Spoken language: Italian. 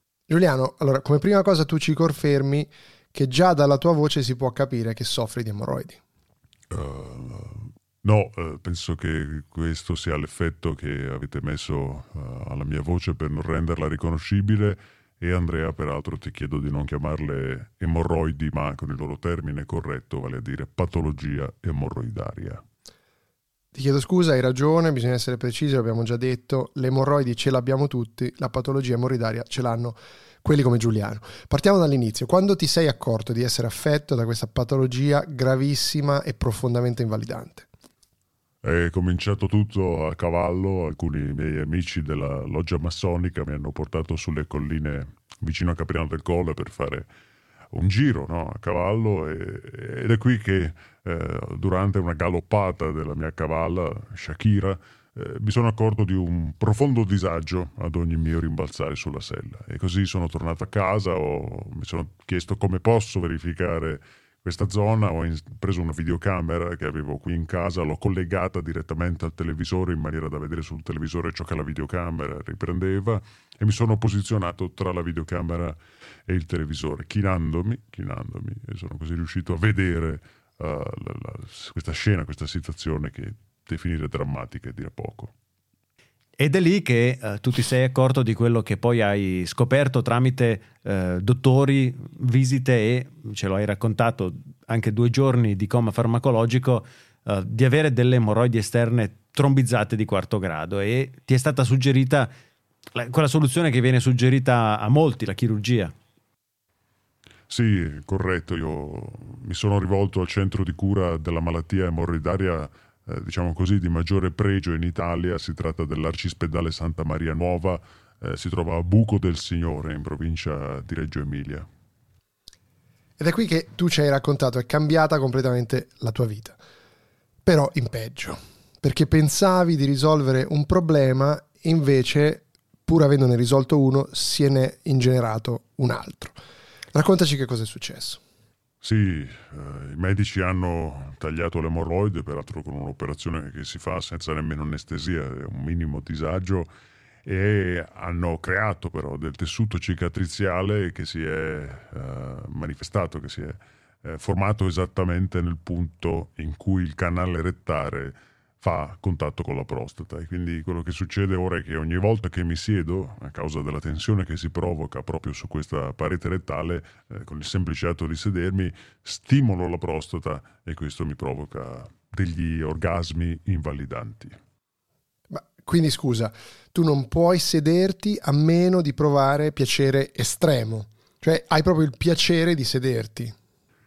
Giuliano, allora, come prima cosa tu ci confermi che già dalla tua voce si può capire che soffri di emorroidi. Uh, no, uh, penso che questo sia l'effetto che avete messo uh, alla mia voce per non renderla riconoscibile e Andrea, peraltro, ti chiedo di non chiamarle emorroidi, ma con il loro termine corretto, vale a dire patologia emorroidaria. Ti chiedo scusa, hai ragione, bisogna essere precisi, l'abbiamo già detto, le emorroidi ce l'abbiamo tutti, la patologia emorroidaria ce l'hanno quelli come Giuliano. Partiamo dall'inizio. Quando ti sei accorto di essere affetto da questa patologia gravissima e profondamente invalidante? È cominciato tutto a cavallo, alcuni miei amici della loggia massonica mi hanno portato sulle colline vicino a Capriano del Colle per fare un giro no? a cavallo e, ed è qui che eh, durante una galoppata della mia cavalla, Shakira, eh, mi sono accorto di un profondo disagio ad ogni mio rimbalzare sulla sella e così sono tornato a casa, ho, mi sono chiesto come posso verificare questa zona, ho preso una videocamera che avevo qui in casa, l'ho collegata direttamente al televisore in maniera da vedere sul televisore ciò che la videocamera riprendeva e mi sono posizionato tra la videocamera e il televisore, chinandomi, chinandomi e sono così riuscito a vedere uh, la, la, questa scena, questa situazione che definire drammatica è dire poco. Ed è lì che eh, tu ti sei accorto di quello che poi hai scoperto tramite eh, dottori, visite e, ce lo hai raccontato, anche due giorni di coma farmacologico, eh, di avere delle emorroidi esterne trombizzate di quarto grado e ti è stata suggerita la, quella soluzione che viene suggerita a molti, la chirurgia. Sì, corretto, io mi sono rivolto al centro di cura della malattia emorroidaria eh, diciamo così, di maggiore pregio in Italia, si tratta dell'Arcispedale Santa Maria Nuova, eh, si trova a Buco del Signore, in provincia di Reggio Emilia. Ed è qui che tu ci hai raccontato, è cambiata completamente la tua vita, però in peggio, perché pensavi di risolvere un problema invece, pur avendone risolto uno, se ne è ingenerato un altro. Raccontaci che cosa è successo. Sì, eh, i medici hanno tagliato l'emorroide, peraltro con un'operazione che si fa senza nemmeno anestesia, è un minimo disagio, e hanno creato però del tessuto cicatriziale che si è eh, manifestato, che si è eh, formato esattamente nel punto in cui il canale rettare fa contatto con la prostata e quindi quello che succede ora è che ogni volta che mi siedo, a causa della tensione che si provoca proprio su questa parete rettale, eh, con il semplice atto di sedermi, stimolo la prostata e questo mi provoca degli orgasmi invalidanti. Ma quindi scusa, tu non puoi sederti a meno di provare piacere estremo, cioè hai proprio il piacere di sederti.